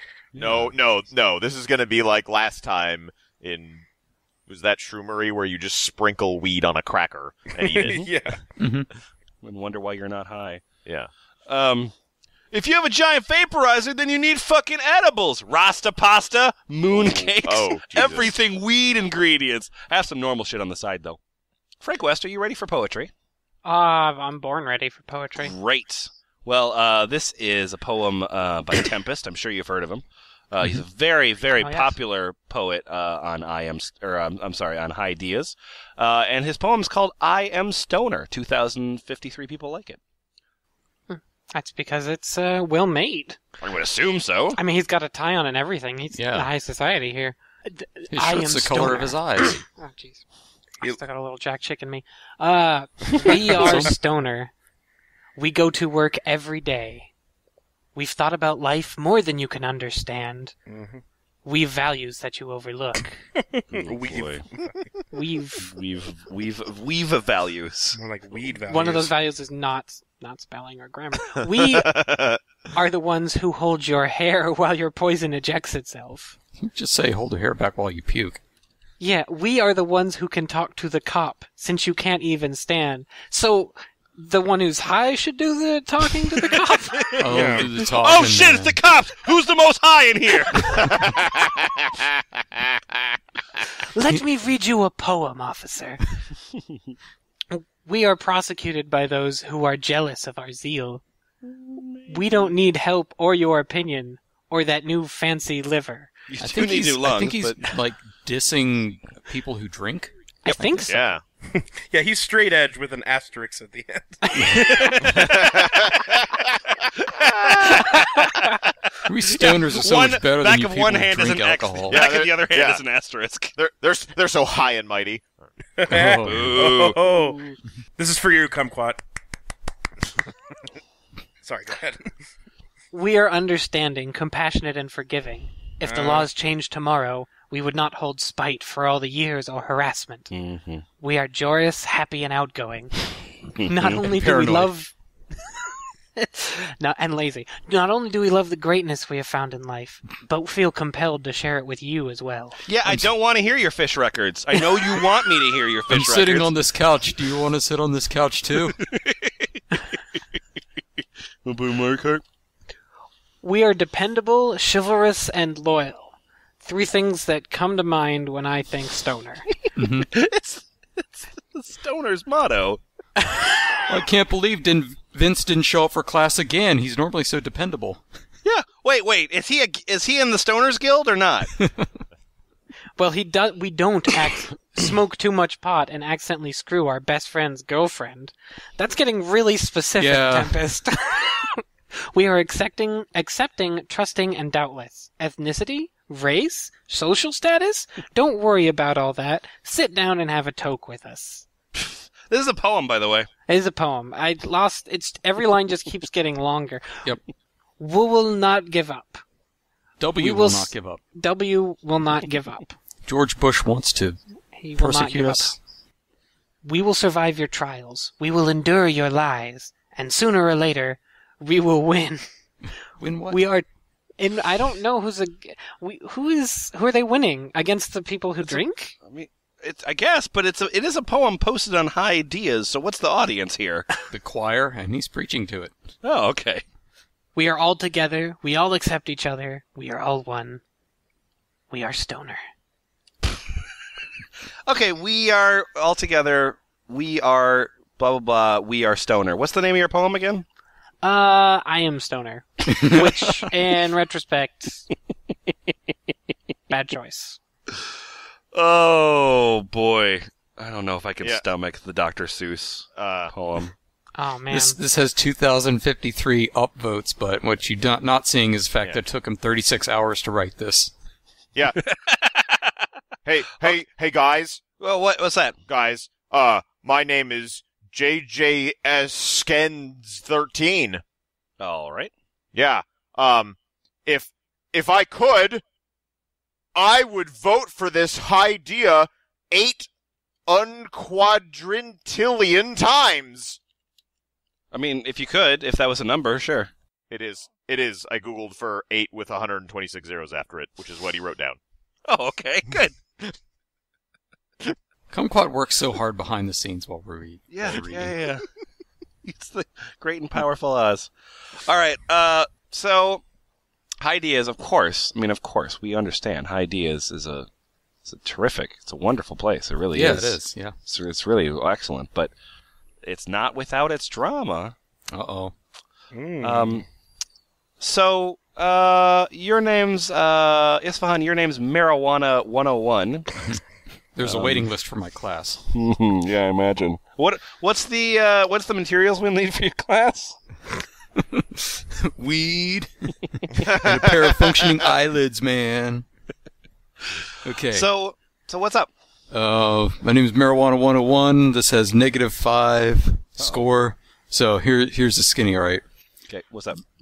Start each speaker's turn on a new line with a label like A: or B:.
A: No, no, no. This is gonna be like last time in was that shroomery where you just sprinkle weed on a cracker and eat it.
B: yeah.
C: And wonder why you're not high.
A: yeah.
C: Um, if you have a giant vaporizer, then you need fucking edibles. Rasta pasta, moon cakes,
A: Oh, Jesus.
C: everything weed ingredients. Have some normal shit on the side, though. Frank West, are you ready for poetry?
D: Ah, I'm born ready for poetry.
C: Great. Well, uh, this is a poem uh, by Tempest. I'm sure you've heard of him. Uh, he's a very, very
D: Oh, yes.
C: popular poet uh, on I am, or um, I'm sorry, on HighDeas, uh, and his poem's called "I Am Stoner." 2,053 people like it.
D: That's because it's uh, well made.
C: I would assume so.
D: I mean, he's got a tie on and everything. He's
E: Yeah.
D: the high society here. D-
E: His
D: I
E: shirt's
D: am
E: the color of his eyes.
D: Oh, jeez. I
B: You-
D: still got a little Jack Chick in me. Uh, we are stoner. We go to work every day. We've thought about life more than you can understand.
B: Mhm.
D: We've values that you overlook.
C: Oh, boy.
D: We've
C: We've we've we've values.
B: More like weed values.
D: one of those values is not not spelling or grammar. We are the ones who hold your hair while your poison ejects itself.
E: Just say, hold your hair back while you puke.
D: Yeah, we are the ones who can talk to the cop since you can't even stand. So the one who's high should do the talking to the cop.
E: Oh,
B: Yeah.
E: do the
C: Oh
E: talking
C: shit! It's the cops. Who's the most high in here?
D: Let me read you a poem, officer. We are prosecuted by those who are jealous of our zeal. We don't need help or your opinion or that new fancy liver.
C: You
E: I think
C: need
E: he's,
C: new lungs,
E: I think he's
C: but
E: like dissing people who drink.
D: I think so.
A: Yeah.
B: Yeah, he's straight edge with an asterisk at the end.
E: We stoners are so
C: one
E: much better
C: back
E: than you
C: of
E: people
C: one
E: who
C: hand is
E: drink
C: an X,
E: alcohol.
A: Yeah,
C: back of the other hand
A: yeah.
C: is an asterisk.
A: They're they're they're so high and mighty.
E: Oh.
C: Ooh.
B: Oh, this is for you, Kumquat. Sorry, go ahead.
D: We are understanding, compassionate, and forgiving. If the
B: Uh.
D: laws change tomorrow, we would not hold spite for all the years or harassment.
C: Mm-hmm.
D: We are joyous, happy, and outgoing. Not only do we love. no, and lazy. Not only do we love the greatness we have found in life, but feel compelled to share it with you as well.
C: Yeah, I don't want to hear your fish records. I know you want me to hear your fish
E: I'm
C: records.
E: sitting on this couch. Do you want to sit on this couch too?
D: We are dependable, chivalrous, and loyal. Three things that come to mind when I think stoner. Mm-hmm.
C: it's, it's the stoner's motto.
E: I can't believe didn't, Vince didn't show up for class again. He's normally so dependable.
C: Yeah. Wait, wait. Is he a, is he in the Stoners Guild or not?
D: Well, he does. We don't act, smoke too much pot and accidentally screw our best friend's girlfriend. That's getting really specific,
E: Yeah.
D: Tempest. we are accepting, accepting, trusting, and doubtless. Ethnicity, race, social status. Don't worry about all that. Sit down and have a toke with us.
C: This is a poem, by the way.
D: It is a poem. I lost. It's every line just keeps getting longer.
E: Yep.
D: We will not give up.
E: W
D: We
E: will,
D: will
E: not give up.
D: W will not give up.
E: George Bush wants to
D: He will not
E: persecute us.
D: We will survive your trials. We will endure your lies. And sooner or later, we will win.
E: Win what?
D: We are. In, I don't know who's a. We, who is. Who are they winning? Against the people who drink?
C: I mean, it's I guess, but it's a, it is a poem posted on HighDeas. So what's the audience here?
E: the choir, and he's preaching to it.
C: Oh, okay.
D: We are all together. We all accept each other. We are all one. We are stoner.
C: Okay, we are all together. We are blah blah blah. We are stoner. What's the name of your poem again?
D: Uh, I am stoner. Which, in retrospect, bad choice.
C: Oh boy, I don't know if I can
A: Yeah.
C: stomach the Dr. Seuss
A: Uh,
C: poem.
D: Oh man.
E: This this has 2,053 upvotes, but what you're not, not seeing is the fact
A: Yeah.
E: that it took him 36 hours to write this.
A: yeah. hey, hey, hey, guys,
C: Well, what what's that?
A: guys. Uh, my name is JJS Skens thirteen.
C: All right.
A: Yeah. Um, if if I could, I would vote for this idea eight unquadrintillion times.
C: I mean, if you could, if that was a number, sure.
A: It is. It is. I googled for eight with 126 zeros after it, which is what he wrote down.
C: Oh, okay, good.
E: Kumquat works so hard behind the scenes while we read.
C: Yeah,
E: while we're
C: yeah,
E: reading.
C: yeah. it's the great and powerful Oz. All right. Uh, so HighDeas, of course. I mean, of course, we understand. HighDeas is a it's a terrific. It's a wonderful place. It really
E: Yeah,
C: is.
E: Yeah, it is. Yeah.
C: It's, it's really excellent, but it's not without its drama.
E: Uh oh.
C: Um, so uh, your name's uh, Isfahan. Your name's Marijuana 101.
E: There's a waiting list for my class.
C: yeah, I imagine. What what's the uh, what's the materials we need for your class?
E: Weed and a pair of functioning eyelids, man. Okay.
C: So so what's up?
E: Uh, my name is Marijuana 101. This has negative five score. So here, here's the skinny, alright?
C: Okay, what's up?